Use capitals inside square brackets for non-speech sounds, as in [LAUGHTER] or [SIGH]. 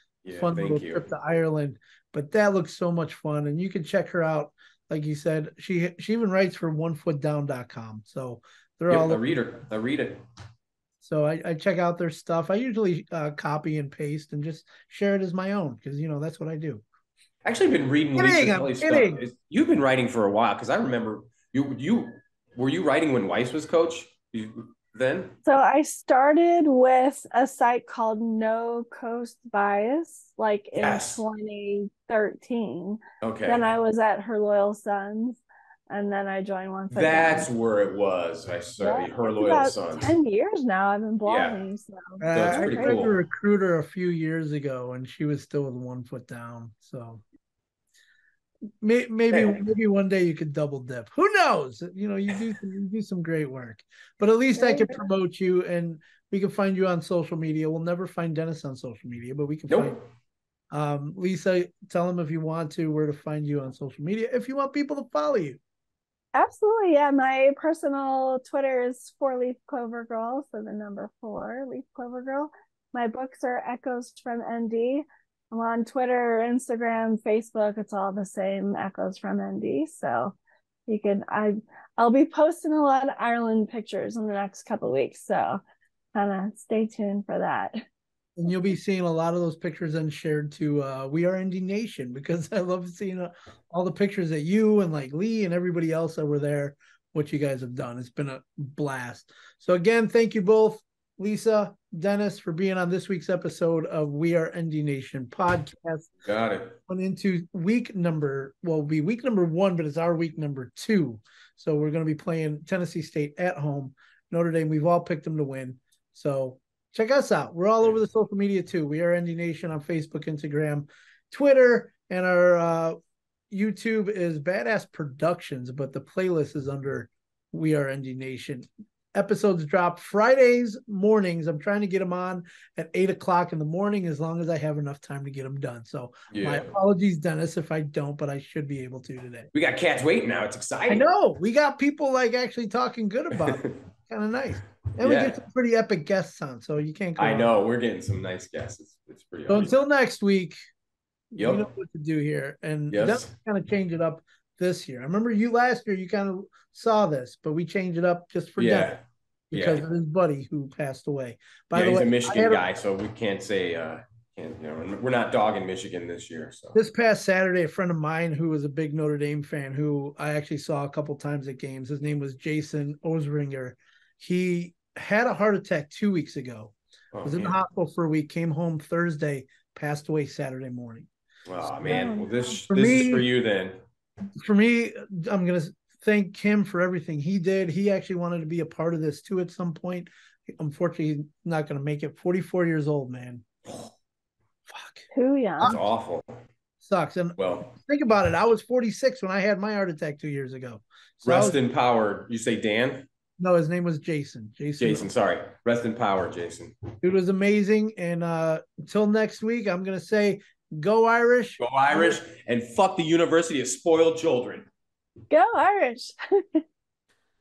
Yeah, fun little you. trip to Ireland. But that looks so much fun, and you can check her out. Like you said, she she even writes for onefootdown.com. So they're Yep, all the reader. The reader. so I, I check out their stuff. I usually uh, copy and paste and just share it as my own because you know that's what I do. Actually, been reading Lisa Kelly's stuff. You've been writing for a while because I remember you you were you writing when Weiss was coach. You, then So I started with a site called No Coast Bias, like in 2013. okay, Then I was at Her Loyal Sons, and then I joined One Foot that's Down. where it was. I saw Yeah, her loyal about sons. 10 years now I've been blogging. So Uh, That's I pretty tried cool. to recruit her a few years ago and she was still with one foot down. So may, maybe maybe one day you could double dip. Who knows? You know, you do you do some great work. But at least I can promote you and we can find you on social media. We'll never find Dennis on social media, but we can find um Lisa, tell them if you want to where to find you on social media if you want people to follow you. absolutely, yeah. My personal Twitter is four leaf clover girl, so the number four leaf clover girl. My books are Echoes from ND. I'm on Twitter, Instagram, Facebook. It's all the same Echoes from ND. So you can I I'll be posting a lot of Ireland pictures in the next couple weeks. So kind of stay tuned for that. And you'll be seeing a lot of those pictures then shared to uh, We Are ND Nation because [LAUGHS] I love seeing uh, all the pictures that you and like Lee and everybody else that were there, what you guys have done. It's been a blast. So, again, thank you both, Lisa, Dennis, for being on this week's episode of We Are ND Nation podcast. Got it. Went into week number, well, it'll be week number one, but it's our week number two. So, we're going to be playing Tennessee State at home. Notre Dame, we've all picked them to win. So, check us out. We're all over the social media too. We are ND Nation on Facebook, Instagram, Twitter, and our uh, YouTube is Badass Productions, but the playlist is under We Are ND Nation. Episodes drop Fridays mornings. I'm trying to get them on at eight o'clock in the morning as long as I have enough time to get them done. So my apologies, Dennis, if I don't, but I should be able to today. We got cats waiting now. It's exciting. I know we got people like actually talking good about it. [LAUGHS] kind of nice. And we get some pretty epic guests on, so you can't go I wrong. know we're getting some nice guests. It's, it's pretty. So until next week, you know what to do here. And that's kind of change it up this year. I remember you last year, you kind of saw this, but we changed it up just for yeah, Dennis because yeah. of his buddy who passed away. By yeah, the he's way, a I Michigan a- guy, so we can't say uh, can't you know we're not dogging Michigan this year. So this past Saturday, a friend of mine who was a big Notre Dame fan, who I actually saw a couple times at games, his name was Jason Osringer. He had a heart attack two weeks ago. Oh, was in man. the hospital for a week. Came home Thursday. Passed away Saturday morning. Oh man, well this this me, is for you then. For me, I'm gonna thank him for everything he did. He actually wanted to be a part of this too at some point. Unfortunately, he's not gonna make it. 44 years old, man. [SIGHS] Fuck. Who yeah. That's awful. Sucks. And well, think about it. I was 46 when I had my heart attack two years ago. So rest was, in power. You say Dan? No, his name was Jason. Jason. Jason, sorry. Rest in power, Jason. It was amazing. And uh until next week, I'm gonna say go Irish. Go Irish and fuck the University of Spoiled Children. Go Irish. [LAUGHS]